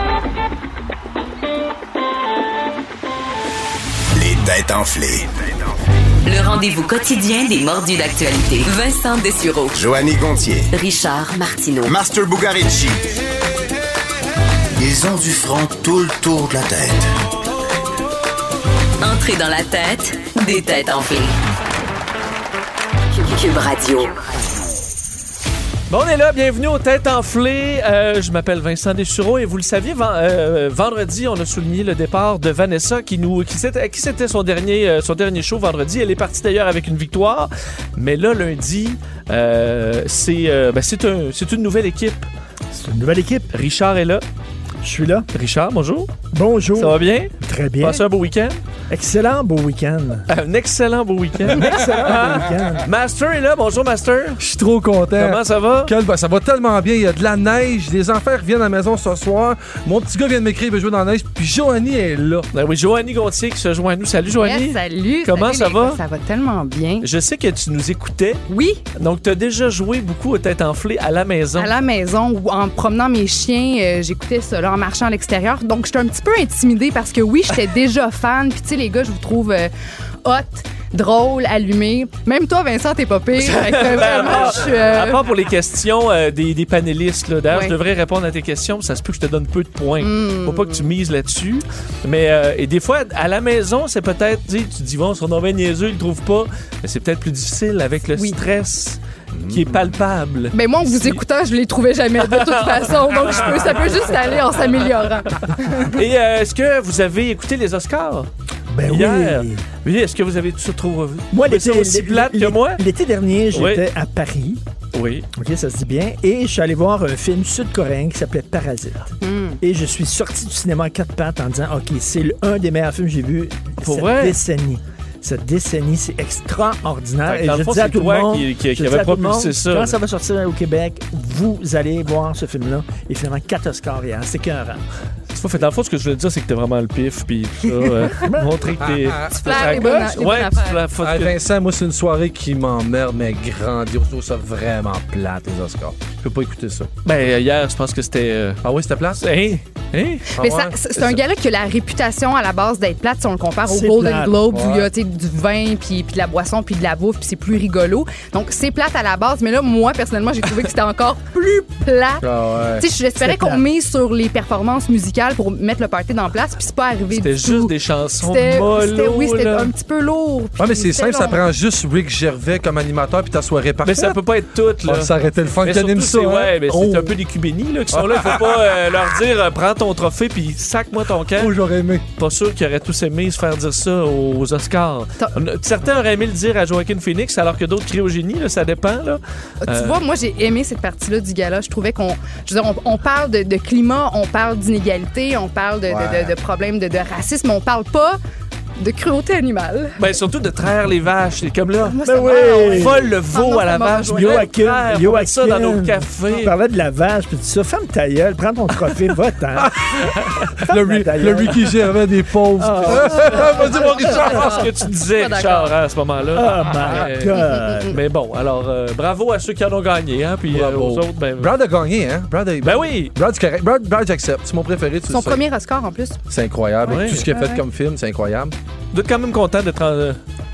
Les têtes enflées. Le rendez-vous quotidien des mordus d'actualité. Vincent Dessureau. Joanny Gontier. Richard Martineau. Master Bugarici. Ils ont du front tout le tour de la tête. Entrée dans la tête des têtes enflées. Cube Radio. Bon, on est là, bienvenue aux Têtes Enflées. Euh, je m'appelle Vincent Dessureau et vous le saviez, ven- euh, vendredi, on a souligné le départ de Vanessa qui nous, qui c'était, qui c'était son dernier, euh, son dernier show vendredi. Elle est partie d'ailleurs avec une victoire, mais là lundi, euh, c'est, euh, ben, c'est un, c'est une nouvelle équipe. C'est une nouvelle équipe. Richard est là. Je suis là. Richard, bonjour. Bonjour. Ça va bien? Très bien. Passez un beau week-end. Excellent beau week-end. Un excellent beau week-end. Ah. Excellent beau week-end. Euh. Master est là. Bonjour, Master. Je suis trop content. Comment ça va? Quel- ben, ça va tellement bien. Il y a de la neige. Les enfants reviennent à la maison ce soir. Mon petit gars vient de m'écrire, il veut jouer dans la neige. Puis Joanie est là. Ben oui, Joanny Gontier qui se joint à nous. Salut, Yes, Joanny. salut. Comment Salut, ça les va? gars, Ça va tellement bien. Je sais que tu nous écoutais. Oui, Donc, tu as déjà joué beaucoup aux têtes enflées à la maison. à la maison ou en promenant mes chiens, euh, j'écoutais ça là, en marchant à l'extérieur. Donc, j'étais un petit peu intimidée parce que oui, j'étais déjà fan. Puis, tu sais, les gars, je vous trouve euh, hot, drôle, allumé. Même toi, Vincent, t'es pas pire. Fait que vraiment, je suis, euh, Ben, À part pour les questions euh, des, des panélistes, là. D'ailleurs, Ouais. je devrais répondre à tes questions, mais ça se peut que je te donne peu de points. Hmm. Faut pas que tu mises là-dessus. Mais, euh, et des fois, à la maison, c'est peut-être, tu sais, tu te dis, bon, son nom est niaiseux, il le trouve pas. Mais c'est peut-être plus difficile avec le Oui. stress qui est palpable. Ben moi, en vous Si. écoutant, je les trouvais jamais de toute façon. Donc, je peux, ça peut juste aller en s'améliorant. Et euh, est-ce que vous avez écouté les Oscars? Ben Hier. oui. Oui, est-ce que vous avez tout ça trop revu? Moi, Vous trouvez ça aussi plate que moi? L'été dernier, j'étais Oui. à Paris. Oui. OK, ça se dit bien. Et je suis allé voir un film sud-coréen qui s'appelait Parasite. Hmm. Et je suis sorti du cinéma à quatre pattes en disant OK, c'est le- un des meilleurs films que j'ai vu Pour cette vrai? décennie. Cette décennie, c'est extraordinaire. Fait que Et dans le je fond, dis à c'est tout le toi monde, qui- qui- je qui dis avait à tout le monde, propulsé ça, là. Quand ça va sortir au Québec, vous allez voir ce film-là. Et finalement, quatre Oscars hier. C'est qu'un rang. Tu vois, fait, dans le fond, ce que je voulais dire, c'est que t'es vraiment le pif, puis tout ça, euh, montrer que t'es. Ah, Tu Ça flaires les bonnes, coche? les bonnes Ouais, tu affaires. flaires, faut ah, que- Vincent, moi, c'est une soirée qui m'emmerde, mais grandiose. Je trouve ça vraiment plate, les Oscars. Je peux pas écouter ça. Ben, euh, hier, je pense que c'était. euh, Ah oui, c'était plate? Hein? Hein? Ah Mais ouais? ça- c'est un gars qui a la réputation à la base d'être plate si on le compare au C'est Golden plate. Globe où il y Ouais. a tu sais, du vin, puis, puis de la boisson, puis de la bouffe, puis c'est plus rigolo. Donc c'est plate à la base, mais là, moi, personnellement, j'ai trouvé que c'était encore plus plate. Ah ouais. Tu sais, j'espérais C'était plate. qu'on mise sur les performances musicales pour mettre le party dans place, puis c'est pas arrivé C'était du juste tout. des chansons C'était, c'était- mollo, oui, c'était là. un petit peu lourd. Ouais, puis mais c'est c'était simple, ça long. prend juste Rick Gervais comme animateur, puis ta soirée Mais parfaite. ça peut pas être tout, Ah, là. ça aurait été le fun Mais qui anime surtout, ça. c'est- ouais, hein? mais Oh. c'est un peu des Cubénis là, qui sont là. Faut pas euh, leur dire euh, prends ton trophée puis sac-moi ton camp. Oh, j'aurais aimé. Pas sûr qu'ils auraient tous aimé se faire dire ça aux Oscars. T'as- On a- Certains auraient aimé le dire à Joaquin Phoenix, alors que d'autres crient au génie, là, ça dépend. Là. Euh, Tu vois, moi, j'ai aimé cette partie-là du gala. Je trouvais qu'on. Je veux dire, on, on parle de, de climat, on parle d'inégalité, on parle de, de- Ouais. de- de problèmes de, de racisme, on parle pas de cruauté animale. Ben, surtout de traire les vaches. C'est comme là. Moi, Ben ça m'a- oui. On vole le Ah veau non, à la ça m'a vache. rejoint. puis on le Joachim, traire, on met ça dans nos Joachim. cafés. Tu parlais de la vache, puis tout ça. Ferme ta gueule, prends ton trophée, va-t'en. Ah, Le, Ri- D'ailleurs. le Ricky Gervais des pauvres. Vas-y, mon Richard. ce que tu disais, Pas d'accord. Richard, hein, à ce moment-là. Oh my God. Mais bon, alors, euh, bravo à ceux qui en ont gagné, hein, puis euh, Bravo. aux autres, ben, Brad a gagné, hein? Brad, a... ben oui! Brad, c'est correct. Brad, Brad, j'accepte. C'est mon préféré, tu Son le sais. premier Oscar en plus. C'est incroyable. Ouais. Tout ce qu'il a fait Ouais. comme film, c'est incroyable. Vous êtes quand même content d'être en... euh,